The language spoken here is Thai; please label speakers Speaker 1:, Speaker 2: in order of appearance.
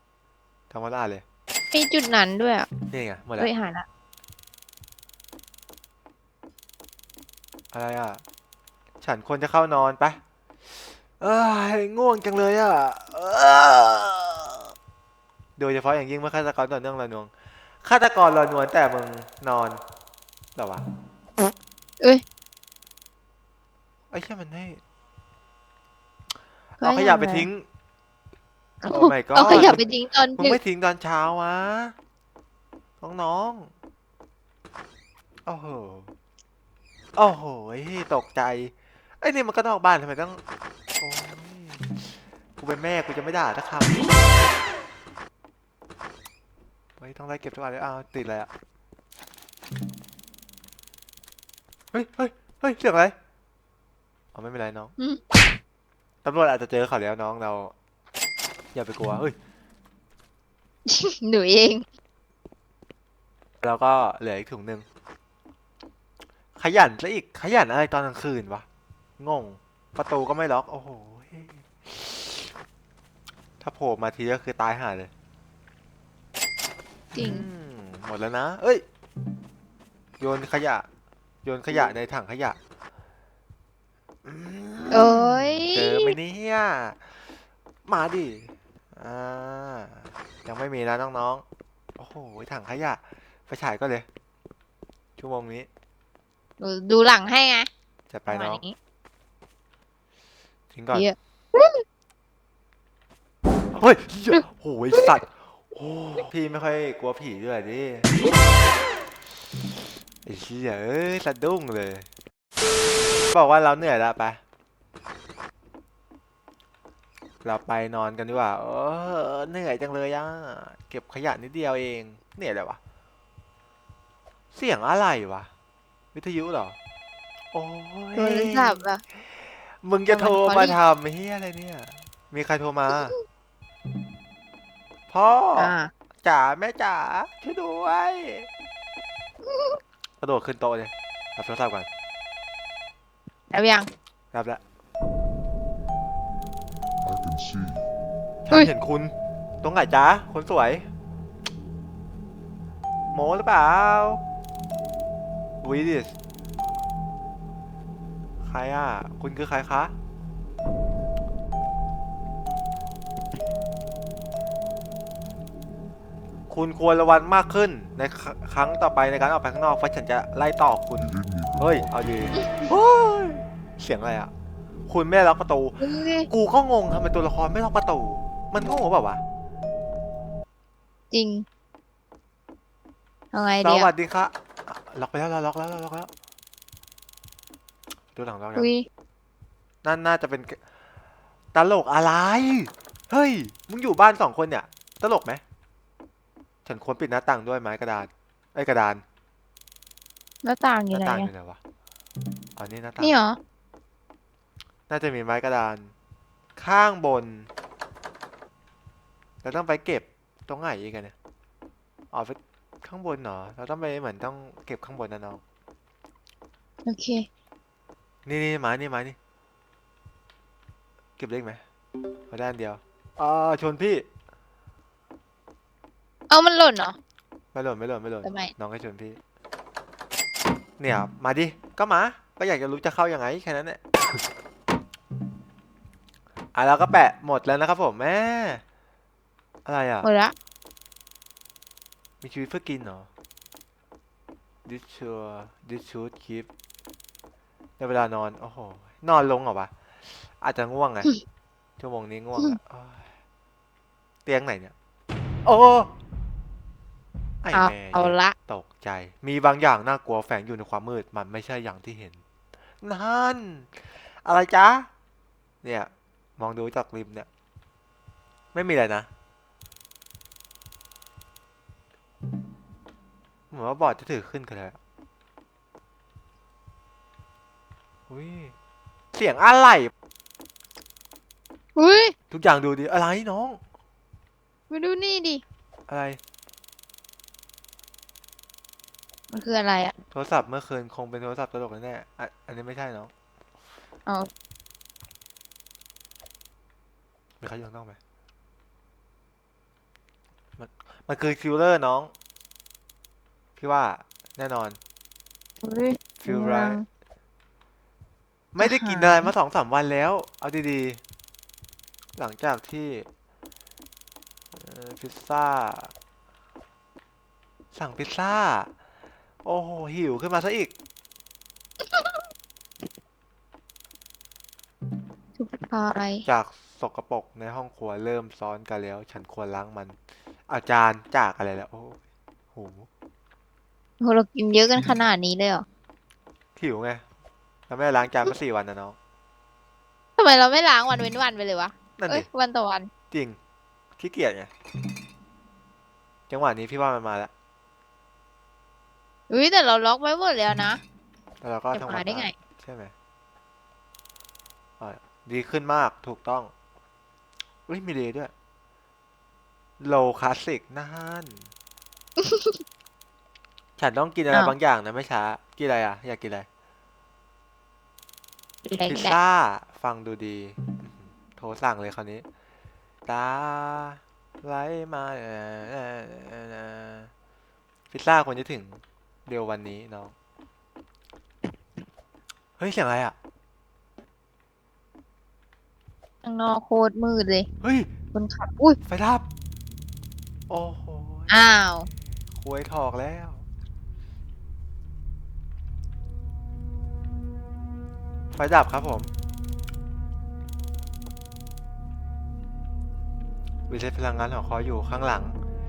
Speaker 1: ทำความสะอาดเลย
Speaker 2: มีจุดนั้นด้วยอะ
Speaker 1: นี่ไงหมดแล้ว
Speaker 2: เฮ้ยหายละ
Speaker 1: อะไรอะ ฉันควรจะเข้านอนไปะเอ้ยง่วงจังเลยอะเอ้อโดยเฉพาะอย่างยิ่งเมื่อฆาตกรต่อเนื่องระนวงฆาตกรระนวงแต่มึงนอนเหรอวะ
Speaker 2: เอ้ย
Speaker 1: ไอ้แค่มันให้
Speaker 2: ก็
Speaker 1: เอาขยะไป
Speaker 2: ยังไง
Speaker 1: ทิ้ง
Speaker 2: เอา
Speaker 1: Oh my god
Speaker 2: เอาขยะไปทิ้งตอน
Speaker 1: มึง
Speaker 2: ดึก
Speaker 1: ไม่ทิ้งตอนเช้าวะน้องๆโอ้โหโอ้โหตกใจไอ้นี่มันก็นอกบ้านทำไมต้องโอ้ยกูเป็นแม่กูจะไม่ด่าสักคำเฮ้ยต้องไล่เก็บทุกอันเลยอ้าวติดอะไรอะเฮ้ยเฮ้ยเฮ้ยเสียงอะไรอ๋อไม่เป็นไรน้อง
Speaker 2: อืม
Speaker 1: ตำรวจอาจจะเจอเขาแล้วน้องเรา อย่าไปกลัวเฮ้ย
Speaker 2: หนูเอง
Speaker 1: แล้วก็เหลืออีกถุงหนึ่งขยันซะอีกขยันอะไรตอนกลางคืนวะงง ประตูก็ไม่ล็อก โอ้โหถ้าโผล่มาทีก็คือตายห่าเลย
Speaker 2: จริง
Speaker 1: อืมหมดแล้วนะ เอ้ย โยนขยะ โยนขยะในถังขยะอืม
Speaker 2: โอ้ย
Speaker 1: เจอไหมเนี่ยมาดิอ่ายังไม่มีนะน้องๆ โอ้โหถังขยะไปฉายก็เลย ชั่วโมงนี้
Speaker 2: หนูดูหลังให้ไง
Speaker 1: จะไป
Speaker 2: ประมาณ
Speaker 1: น้อง
Speaker 2: นี้
Speaker 1: ทิ้งก่อน
Speaker 2: เหี้ย
Speaker 1: เฮ้ยเหี้ยโอ้ยสัตว์โอ้พี่ไม่ค่อยกลัวผีด้วยดิไอ้เหี้ยเอ้ยสะดุ้งเลย บอกว่าเราเหนื่อยแล้วไป เราไปนอนกันดีกว่า เออเหนื่อยจังเลยอะ เก็บขยะนิดเดียวเองเนี่ยอะไรวะ เสียงอะไรวะ วิทยุเหรอ โอ้ย
Speaker 2: โทรศัพท์อะ
Speaker 1: มึงจะโทร
Speaker 2: เอามั
Speaker 1: มาน
Speaker 2: พอดี
Speaker 1: ทำเฮียอะไรเนี่ย มีใครโทรมา พ่ออ
Speaker 2: อ่า
Speaker 1: จ๋าแม่จ๋าช่วยด้วย กระโดดขึ้นโต๊ะเลยรับโทรศัพท์ก่อน
Speaker 2: แล้วยัง
Speaker 1: รับแล้ว
Speaker 3: I can see.
Speaker 1: ฉั
Speaker 2: เฮ้
Speaker 1: น
Speaker 2: ย
Speaker 1: เห็นคุณ ตรงไหนจ๊ะ คนสวย โมหรือเปล่าวิดิสใครอะ คุณคือใครคะ คุณควรระวังมากขึ้นในครครั้งต่อไปในการออกไปข้างนอกเพราะฉันจะไล่ต่อคุณ
Speaker 3: You didn't even
Speaker 1: เฮ้ย เอาดีเฮ้ย เสียงอะไรอะ คุณไม่ได้ล็อกประตู
Speaker 2: ดูดิ
Speaker 1: กูก็งงทำไมตัวละครไม่ล็อกประตู มันโง่เปล่าวะ
Speaker 2: จริงเอาไง
Speaker 1: ส
Speaker 2: ดี
Speaker 1: วั
Speaker 2: อะ
Speaker 1: สดีครับอะล็อกไปแล้วเราล็อกแล้วเราล็อกแล้วดูหลังล็อกแล้ว
Speaker 2: อุ้ย
Speaker 1: นั่นน่าจะเป็นตลกอะไร เฮ้ย มึงอยู่บ้านสองคนเนี่ย ตลกไหม ฉันควรปิดหน้าต่างด้วยไม้กระดานไอ้ยกระดาน
Speaker 2: หน้าต่างอ
Speaker 1: ห
Speaker 2: ยู่
Speaker 1: น้า
Speaker 2: ไหน
Speaker 1: ต่างอ
Speaker 2: อะ
Speaker 1: ยู่ไหนวะ อันนี้หน้าต่าง
Speaker 2: นี่เหรอ
Speaker 1: น่าจะมีไม้กระดาน ข้างบนเราต้องไปเก็บตรงไหนอีกอะเนี่ยอ๋อไปข้างบนเหรอเราต้องไปเหมือนต้องเก็บข้างบนนะน้อง
Speaker 2: โอเค
Speaker 1: นี่นี่ไม้นี่ไม้นี่เก็บได้อีกไหมขอได้อันเดียวอ่าชนพี่
Speaker 2: เอามันหล่นเหรอ
Speaker 1: ไม่หล่นไม่หล่นไม่หล่น
Speaker 2: ทำไม
Speaker 1: น้องให้ชนพี่ เนี่ยมาดิก็มาก็อยากจะรู้จะเข้ายังไงแค่นั้นแหละ อะแล้วก็แปะหมดแล้วนะครับผมแม่อะไรอะ
Speaker 2: หมดละ
Speaker 1: มีชีวิตเพื่อกินเหรอ this sure this should keep ในเวลานอน โอ้โห นอนลงเหรอวะ อาจจะง่วงไง ชั่วโมงนี้ง่วงอะโอ้ยเตียงไหนเนี่ย โอ้ไอ
Speaker 2: เอา
Speaker 1: แม่
Speaker 2: เอาละ
Speaker 1: ตกใจ มีบางอย่างน่ากลัวแฝงอยู่ในความมืด มันไม่ใช่อย่างที่เห็น นั่น อะไรจ๊ะ เนี่ย มองดูจากริมเนี่ย ไม่มีอะไรนะเหมือนว่าบอร์ดจะถือขึ้นกันเลยอะอุ้ยเสียงอะไร
Speaker 2: อุ้ย
Speaker 1: ทุกอย่างดูดีอะไรน้อง
Speaker 2: มาดูนี่ดิ
Speaker 1: อะไร
Speaker 2: มันคืออะไรอะ
Speaker 1: โทรศัพท์เมื่อคืนคงเป็นโทรศัพท์ตลกแน่ๆอะอันนี้ไม่ใช่น้อง
Speaker 2: เอา
Speaker 1: มีใครอยู่ข้างนอกไหมมันมันคือคิลเลอร์น้อง พี่ว่าแน่นอน
Speaker 2: อุ้ย
Speaker 1: ฟิล
Speaker 2: กำ
Speaker 1: ไร
Speaker 2: ลัง
Speaker 1: ไม่ได้กิน
Speaker 2: อาหาร
Speaker 1: อะไรมาสองสามวันแล้ว เอาดีๆ หลังจากที่เอ่อพิซซ่า สั่งพิซซ่า โอ้โห หิวขึ้นมาซะอีก
Speaker 2: ทุกทาย
Speaker 1: จาก สกปรกในห้องครัวเริ่มซ้อนกันแล้ว ฉันควรล้างมัน อาจารย์จากอะไรแล้ว โอ้โห
Speaker 2: โหเรากินเยอะกันขนาดนี้เลยเหรอ
Speaker 1: หิวไงเราไม่ได้ล้างจานมาสี่วันนะน้อง
Speaker 2: ทำไมเราไม่ล้างวันเว้นวันไปเลยวะ
Speaker 1: นั่น
Speaker 2: เอ้
Speaker 1: ดิ
Speaker 2: ยวันต่อวัน
Speaker 1: จริงขี้เกียจไงจังหวะนี้พี่ว่ามันมาแล้ว
Speaker 2: อุ้ยแต่เราล็อกไว้หมดแล้วนะ
Speaker 1: แล้วเราก็
Speaker 2: จะ
Speaker 1: ทำ
Speaker 2: มาได้ไง
Speaker 1: ใช่ไหมอ่าดีขึ้นมากถูกต้อง อุ้ยมีเดย์ด้วยโลคลาสสิกนั่น ฉันต้องกินอะไร
Speaker 2: อ้าว
Speaker 1: บางอย่างนะไม่ช้า กินอะไรอะ อยากกินอะไร
Speaker 2: แรง
Speaker 1: พิซ
Speaker 2: แดด
Speaker 1: ซ่า ฟังดูดีอื้อหือโทรสั่งเลยคราวนี้ ตาไหลมาเอ่อเอ่อเอ่อเอ่อพิซซ่าควรจะถึงเร็ววันนี้น้อง เฮ้ย เสียงอะไรอะ
Speaker 2: ข้างนอกโคตรมืดเลย
Speaker 1: เฮ้ย
Speaker 2: คนขับอุ้ย
Speaker 1: ไฟดับ โอ้โห
Speaker 2: อ้าว
Speaker 1: ควยถอกแล้ว ไฟดับครับผมวิเศษพลังงานของคอยอยู่ข้างหลัง